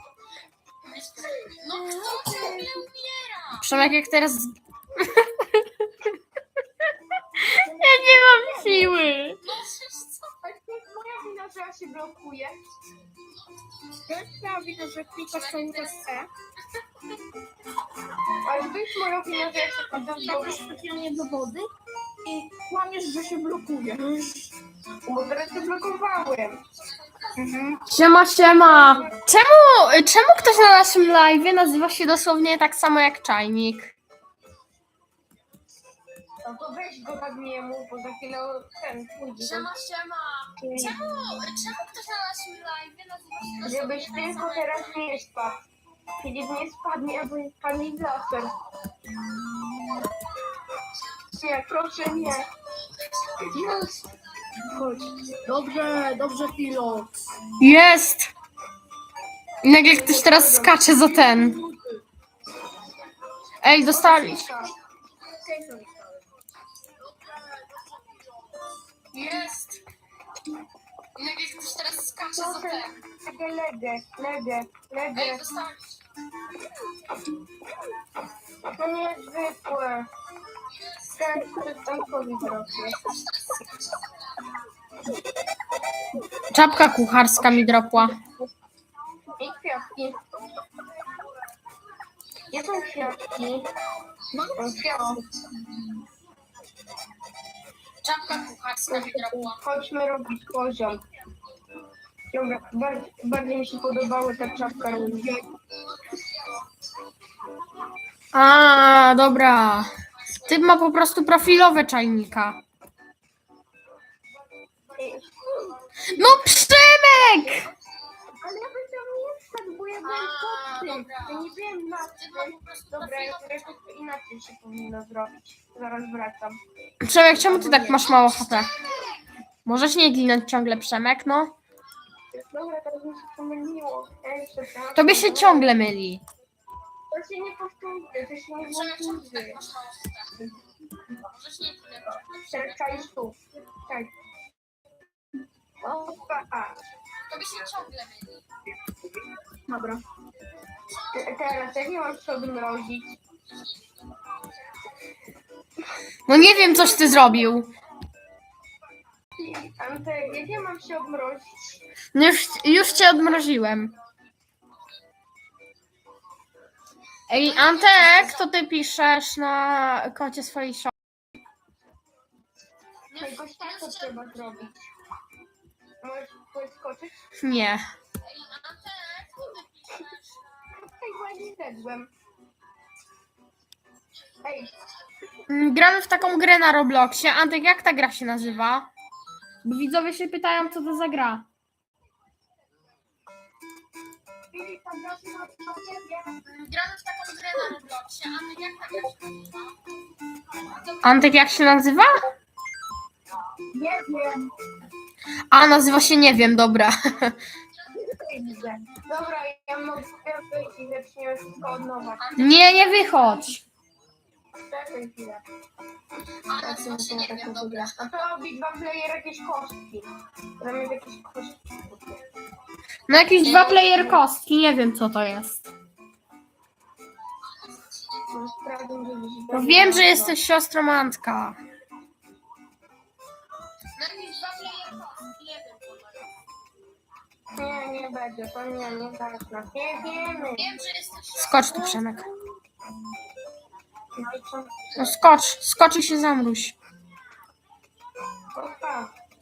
No kto ciągle umiera? Przemek jak teraz... ja nie mam siły. Ale to jest moja wina, że ja się blokuję. To jest twoja wina, że klikasz czas E. Ale to jest moja wina, że ja się potem Wstawiasz specjalnie do wody i kłamiesz, że się blokuje. Bo teraz się blokowałem. Siema, siema. Czemu, czemu ktoś na naszym live nazywa się dosłownie tak samo jak czajnik? No to weź go tak nie mów, bo za chwilę ten pójdzie. siema. Czyli czemu ktoś na naszym live nazywa się Żebyś tylko teraz nie spadł. Filip nie spadnie, albo nie spadnie w laser. Nie, proszę nie. Jest. Chodź. Dobrze, dobrze, pilot. Jest! I nagle ktoś teraz skacze za ten. Ej, dostali. Jest! I nagle ktoś teraz skacze Proszę, takie legę, legę, legę. To nie jest zwykłe. Ten, który tam COVID robi. Czapka kucharska mi dropła. I kwiatki. Gdzie są kwiatki? Mam kwiatki. Czapka kucharska mi dropła. Chodźmy robić poziom. Dobra, bardziej, bardziej mi się podobała ta czapka różowa. A, dobra. Typ ma po prostu profilowe czajnika. No Przemek! Ale ja bym tam nie wszedł, bo ja byłem pod tym. Ja nie wiem na tym. Dobra, ja teraz to inaczej się powinno zrobić. Zaraz wracam. Przemek, czemu ty tak masz mało HP? Możesz nie ginąć ciągle, Przemek, no? Dobra, teraz mi się pomyliło. Jeszcze raz. Tobie się ciągle myli. To się nie powtórzy, to się nie powtórzy. Teraz czaj tu. Czaj. Opa. Tobie się ciągle myli. Dobra. Te- Teraz jak nie mam się odmrozić? No nie wiem, coś ty zrobił. Antek, jak ja mam się odmrozić? No już, już cię odmroziłem. Ej, Antek, to ty piszesz na koncie swojej shop. Jakoś tak to trzeba zrobić. Możesz? Nie. Ej, właśnie zedłem. Ej, Mm, Gramy w taką grę na Robloxie. Antek, jak ta gra się nazywa? Bo widzowie się pytają, co to za gra. Filip, ciebie. Gramy w taką grę na Robloxie. Antek, jak ta gra się nazywa? Antek, jak się nazywa? Nie wiem. A, nazywa się nie wiem, dobra. Dobra, ja mogę wyjść i zaczniemy wszystko od nowa. Nie, nie wychodź. Czekaj chwilę. A, nazywa się nie wiem, dobra. A to player jakieś kostki. Zamiast jakieś kostki. No jakieś dwa player kostki, nie wiem co to jest. Może sprawdzę, że gdzieś No wiem, że jesteś siostrą Antka. Nie, nie będzie, to nie, nie nas. Nie wiemy. Skocz tu, Przemek. No i co? No skocz, skocz i się zamruś. Opa.